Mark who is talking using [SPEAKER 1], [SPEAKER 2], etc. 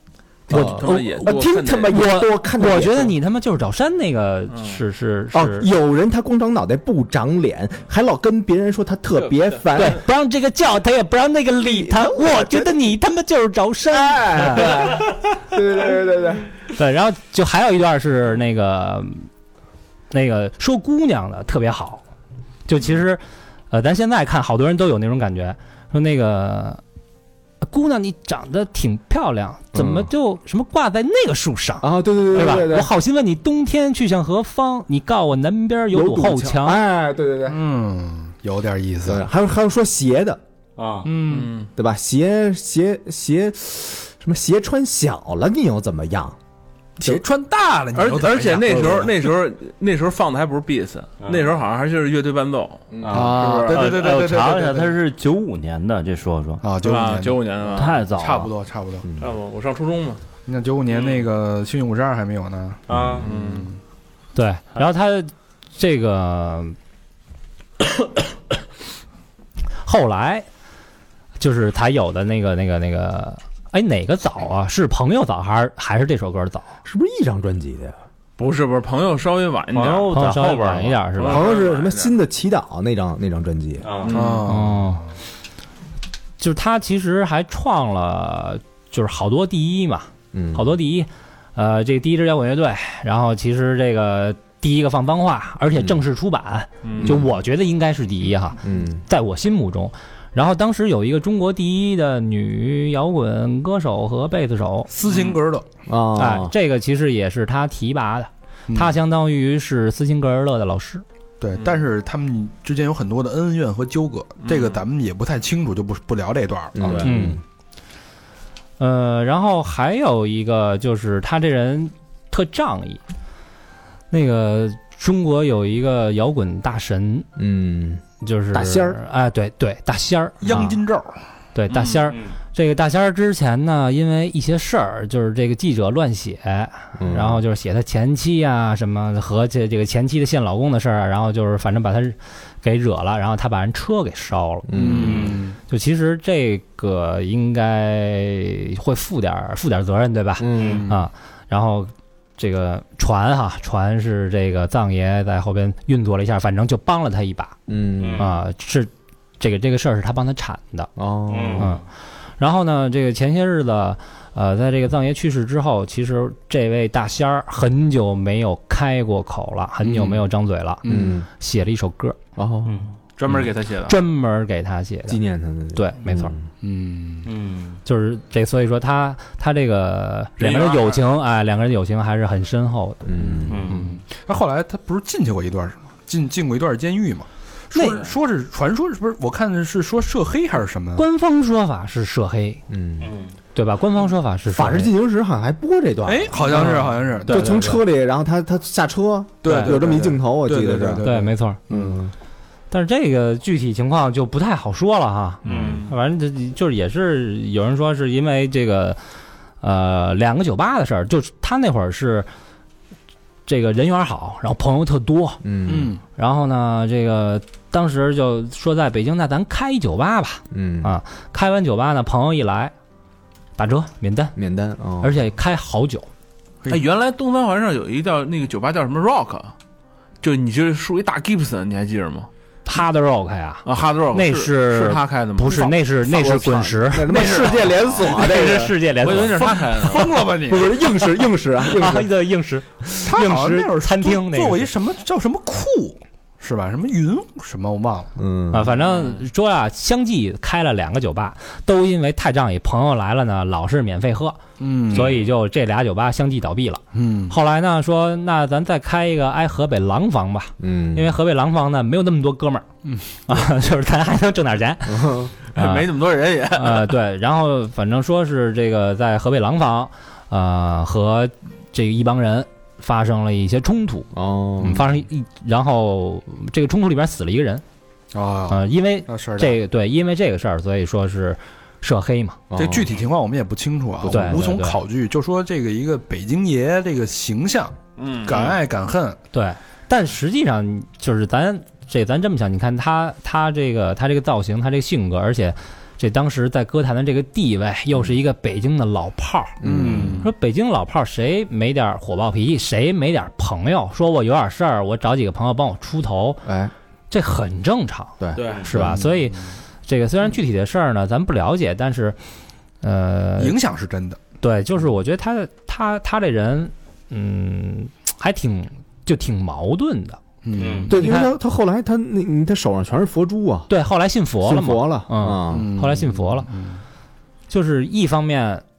[SPEAKER 1] 我他妈也
[SPEAKER 2] 啊听他妈，
[SPEAKER 3] 我
[SPEAKER 2] 我看着也
[SPEAKER 3] 我觉得
[SPEAKER 2] 是
[SPEAKER 3] 你他妈就是找山那个
[SPEAKER 1] 嗯
[SPEAKER 3] 是是
[SPEAKER 2] 哦，
[SPEAKER 3] 是，
[SPEAKER 2] 有人他光长脑袋不长脸，还老跟别人说他特别烦，
[SPEAKER 3] 对，不让这个叫他，也不让那个理他。我觉得你他妈就是找山。
[SPEAKER 2] 哎，对对对对对
[SPEAKER 3] 对，然后就还有一段是那个那个说姑娘的特别好，就其实呃，咱现在看好多人都有那种感觉，说那个。姑娘，你长得挺漂亮，怎么
[SPEAKER 2] 嗯
[SPEAKER 3] 就什么挂在那个树上？
[SPEAKER 2] 啊，对对对
[SPEAKER 3] 吧？
[SPEAKER 2] 对对
[SPEAKER 3] 我，好心问你，冬天去向何方？你告我南边
[SPEAKER 2] 有
[SPEAKER 3] 堵后
[SPEAKER 2] 墙，。哎，对对对
[SPEAKER 4] 嗯，有点意
[SPEAKER 2] 对，
[SPEAKER 4] 思，
[SPEAKER 2] 还有还有说鞋的，
[SPEAKER 5] 啊，
[SPEAKER 4] 嗯，
[SPEAKER 1] 嗯，
[SPEAKER 2] 对吧？鞋鞋鞋，什么鞋穿小了，你又怎么样？
[SPEAKER 4] 鞋穿大了，你
[SPEAKER 1] 而
[SPEAKER 4] 又怎么
[SPEAKER 1] 而且
[SPEAKER 4] 样
[SPEAKER 1] 那时候那时候那时候放的还不是 beats，
[SPEAKER 5] 嗯
[SPEAKER 1] 那时候好像还就是乐队伴奏，
[SPEAKER 4] 啊，
[SPEAKER 1] 是
[SPEAKER 4] 对
[SPEAKER 1] 不
[SPEAKER 4] 对对对
[SPEAKER 5] 呃
[SPEAKER 4] 对对，
[SPEAKER 5] 我查了一下，
[SPEAKER 4] 对
[SPEAKER 5] 他是九五年的，这说说
[SPEAKER 4] 啊，
[SPEAKER 1] 对
[SPEAKER 4] 九五
[SPEAKER 1] 吧？
[SPEAKER 4] 年
[SPEAKER 1] 九五年啊，
[SPEAKER 5] 太早了，
[SPEAKER 4] 差不多差不多。
[SPEAKER 1] 差不多，我上初中嘛。
[SPEAKER 4] 你想九五年那个《幸运五十二》还没有呢，
[SPEAKER 5] 啊，
[SPEAKER 1] 嗯，
[SPEAKER 3] 对，然后他这个后来就是才有的那个那个那个，哎，哪个早啊？是朋友早还是还是这首歌早？
[SPEAKER 2] 是不是一张专辑的呀？
[SPEAKER 1] 不是不是，朋友稍微晚一
[SPEAKER 5] 朋
[SPEAKER 1] 点儿，
[SPEAKER 5] 友
[SPEAKER 3] 朋友
[SPEAKER 5] 在
[SPEAKER 3] 稍
[SPEAKER 5] 后
[SPEAKER 3] 微
[SPEAKER 5] 边儿
[SPEAKER 3] 晚一点是吧？
[SPEAKER 2] 好像是什么新的祈祷那张那张专辑，
[SPEAKER 5] 啊，
[SPEAKER 1] 嗯，
[SPEAKER 4] 啊，
[SPEAKER 3] 哦，就是他其实还创了就是好多第一嘛，
[SPEAKER 2] 嗯，
[SPEAKER 3] 好多第一，呃，这个第一支摇滚乐队，然后其实这个第一个放脏话，而且正式出版，
[SPEAKER 1] 嗯
[SPEAKER 3] 就我觉得应该是第一哈，
[SPEAKER 2] 嗯
[SPEAKER 3] 在我心目中。然后当时有一个中国第一的女摇滚歌手和贝斯手，
[SPEAKER 4] 斯琴格尔斗，
[SPEAKER 2] 啊，
[SPEAKER 3] 哎，这个其实也是他提拔的，
[SPEAKER 2] 嗯
[SPEAKER 3] 他相当于是斯琴格尔勒的老师。
[SPEAKER 4] 对，但是他们之间有很多的恩怨和纠葛，这个咱们也不太清楚，就不不聊这段儿了。
[SPEAKER 2] 嗯
[SPEAKER 3] 呃，然后还有一个就是他这人特仗义。那个中国有一个摇滚大神，
[SPEAKER 2] 嗯，
[SPEAKER 3] 就是
[SPEAKER 2] 大仙儿，
[SPEAKER 3] 哎，对对，大仙儿，
[SPEAKER 4] 央
[SPEAKER 3] 啊
[SPEAKER 4] 金咒，
[SPEAKER 3] 对大仙儿。这个大仙儿之前呢，因为一些事儿，就是这个记者乱写，
[SPEAKER 2] 嗯
[SPEAKER 3] 然后就是写他前妻啊什么和这这个前妻的现老公的事儿啊，然后就是反正把他给惹了，然后他把人车给烧了。
[SPEAKER 2] 嗯
[SPEAKER 4] 嗯，
[SPEAKER 3] 就其实这个应该会负点儿负点儿责任，对吧？
[SPEAKER 2] 嗯
[SPEAKER 3] 啊，然后这个船哈，船是这个藏爷在后边运作了一下，反正就帮了他一把
[SPEAKER 2] 嗯
[SPEAKER 5] 嗯
[SPEAKER 3] 啊，是这个这个事儿是他帮他铲的。
[SPEAKER 2] 哦
[SPEAKER 3] 嗯，然后呢，这个前些日子，呃，在这个藏爷去世之后，其实这位大仙儿很久没有开过口了，很久没有张嘴了，
[SPEAKER 2] 嗯
[SPEAKER 3] 写了一首歌，
[SPEAKER 2] 哦，
[SPEAKER 5] 嗯
[SPEAKER 1] 专门给他写的。
[SPEAKER 3] 专门给他写
[SPEAKER 2] 纪
[SPEAKER 3] 的。
[SPEAKER 2] 念他的
[SPEAKER 3] 对，没错，
[SPEAKER 4] 嗯，
[SPEAKER 5] 嗯
[SPEAKER 3] 就是这，所以说他他这个
[SPEAKER 1] 人
[SPEAKER 3] 两
[SPEAKER 1] 缘
[SPEAKER 3] 个人友情啊，哎两个人友情还是很深厚的。
[SPEAKER 2] 嗯
[SPEAKER 5] 嗯
[SPEAKER 4] 他后来他不是进去过一段什么，进进过一段监狱嘛？说
[SPEAKER 3] 那
[SPEAKER 4] 说是传说是不是？我看是说涉黑还是什么？
[SPEAKER 3] 官方说法是涉黑，
[SPEAKER 2] 嗯，
[SPEAKER 5] 嗯
[SPEAKER 3] 对吧？官方说法是
[SPEAKER 2] 《
[SPEAKER 3] 涉
[SPEAKER 2] 法
[SPEAKER 3] 黑
[SPEAKER 2] 制进行时》好像还播这段，
[SPEAKER 4] 哎，好像是，好像是，
[SPEAKER 2] 就从车里，然后他他下车，
[SPEAKER 4] 对对
[SPEAKER 2] 有这么一
[SPEAKER 4] 对
[SPEAKER 2] 镜头，我记得
[SPEAKER 4] 对
[SPEAKER 2] 是，
[SPEAKER 3] 对，没错。
[SPEAKER 2] 嗯
[SPEAKER 3] 但是这个具体情况就不太好说了哈。
[SPEAKER 5] 嗯
[SPEAKER 3] 反正这就是也是有人说是因为这个，呃，两个酒吧的事儿，就是他那会儿是这个人缘好，然后朋友特多，
[SPEAKER 2] 嗯
[SPEAKER 4] 嗯
[SPEAKER 3] 然后呢，这个当时就说在北京，那咱开一酒吧吧。
[SPEAKER 2] 嗯
[SPEAKER 3] 啊开完酒吧呢，朋友一来，打折免单，
[SPEAKER 2] 免单啊，
[SPEAKER 3] 而且开好酒。
[SPEAKER 1] 哎，原来东三环上有一叫那个酒吧叫什么 Rock，就你就是属于大 Gibson，你还记着吗？
[SPEAKER 3] 他的 rock 呀，
[SPEAKER 1] 啊，Hard Rock
[SPEAKER 3] 那
[SPEAKER 1] 是
[SPEAKER 3] 是
[SPEAKER 1] 是他开的吗？
[SPEAKER 3] 不是，那是那是滚石，
[SPEAKER 2] 那他妈世界连锁，啊
[SPEAKER 3] 那
[SPEAKER 2] 这
[SPEAKER 3] 是
[SPEAKER 2] 个
[SPEAKER 3] 世界联
[SPEAKER 1] 我
[SPEAKER 3] 合
[SPEAKER 1] 以为那是他开的。
[SPEAKER 4] 疯了吧你
[SPEAKER 2] 不？是硬是硬是啊， 硬
[SPEAKER 3] 啊，
[SPEAKER 2] 是
[SPEAKER 3] 的硬石。
[SPEAKER 4] 他好像那会儿
[SPEAKER 3] 餐厅那
[SPEAKER 4] 做
[SPEAKER 3] 个
[SPEAKER 4] 过一
[SPEAKER 3] 是
[SPEAKER 4] 什么叫什么库是吧？什么云什么我忘了。
[SPEAKER 2] 嗯
[SPEAKER 3] 啊，反正说啊，相继开了两个酒吧，都因为太仗义，朋友来了呢，老是免费喝，
[SPEAKER 4] 嗯
[SPEAKER 3] 所以就这俩酒吧相继倒闭了。
[SPEAKER 4] 嗯
[SPEAKER 3] 后来呢，说那咱再开一个挨河北廊坊吧，
[SPEAKER 2] 嗯
[SPEAKER 3] 因为河北廊坊呢没有那么多哥们儿，
[SPEAKER 4] 嗯
[SPEAKER 3] 啊，就是咱还能挣点钱，啊
[SPEAKER 1] 没那么多人也。
[SPEAKER 3] 呃，对，然后反正说是这个在河北廊坊，呃，和这一帮人发生了一些冲突，
[SPEAKER 2] 哦
[SPEAKER 3] 嗯，发生一，然后这个冲突里边死了一个人，
[SPEAKER 4] 啊，
[SPEAKER 3] 呃，因为
[SPEAKER 4] 那事儿大
[SPEAKER 3] 这个对，因为这个事儿，所以说是涉黑嘛，
[SPEAKER 2] 哦
[SPEAKER 4] 这具体情况我们也不清楚啊，
[SPEAKER 3] 对对
[SPEAKER 4] 无从
[SPEAKER 3] 对
[SPEAKER 4] 考据。就说这个一个北京爷这个形象，
[SPEAKER 1] 嗯
[SPEAKER 4] 敢爱敢恨，
[SPEAKER 3] 对。但实际上就是咱这咱这么想，你看他他这个他这个造型，他这个性格，而且这当时在歌坛的这个地位，又是一个北京的老炮儿。
[SPEAKER 2] 嗯
[SPEAKER 3] 说北京老炮儿谁没点儿火爆脾气，谁没点儿朋友？说我有点事儿，我找几个朋友帮我出头，
[SPEAKER 2] 哎
[SPEAKER 3] 这很正常，
[SPEAKER 1] 对，
[SPEAKER 3] 是
[SPEAKER 4] 嗯
[SPEAKER 3] 吧？所以这个虽然具体的事儿呢咱不了解，但是呃，
[SPEAKER 4] 影响是真的。
[SPEAKER 3] 对，就是我觉得他他他这人，嗯，还挺就挺矛盾的。
[SPEAKER 5] 嗯
[SPEAKER 2] 对，
[SPEAKER 3] 你
[SPEAKER 2] 因为
[SPEAKER 3] 看
[SPEAKER 2] 他他后来他那你他手上全是佛珠啊，
[SPEAKER 3] 对，后来信佛
[SPEAKER 2] 信
[SPEAKER 3] 了嘛，
[SPEAKER 2] 佛了
[SPEAKER 3] 嗯
[SPEAKER 2] 啊，
[SPEAKER 4] 嗯
[SPEAKER 3] 后来信佛了，就是一方面，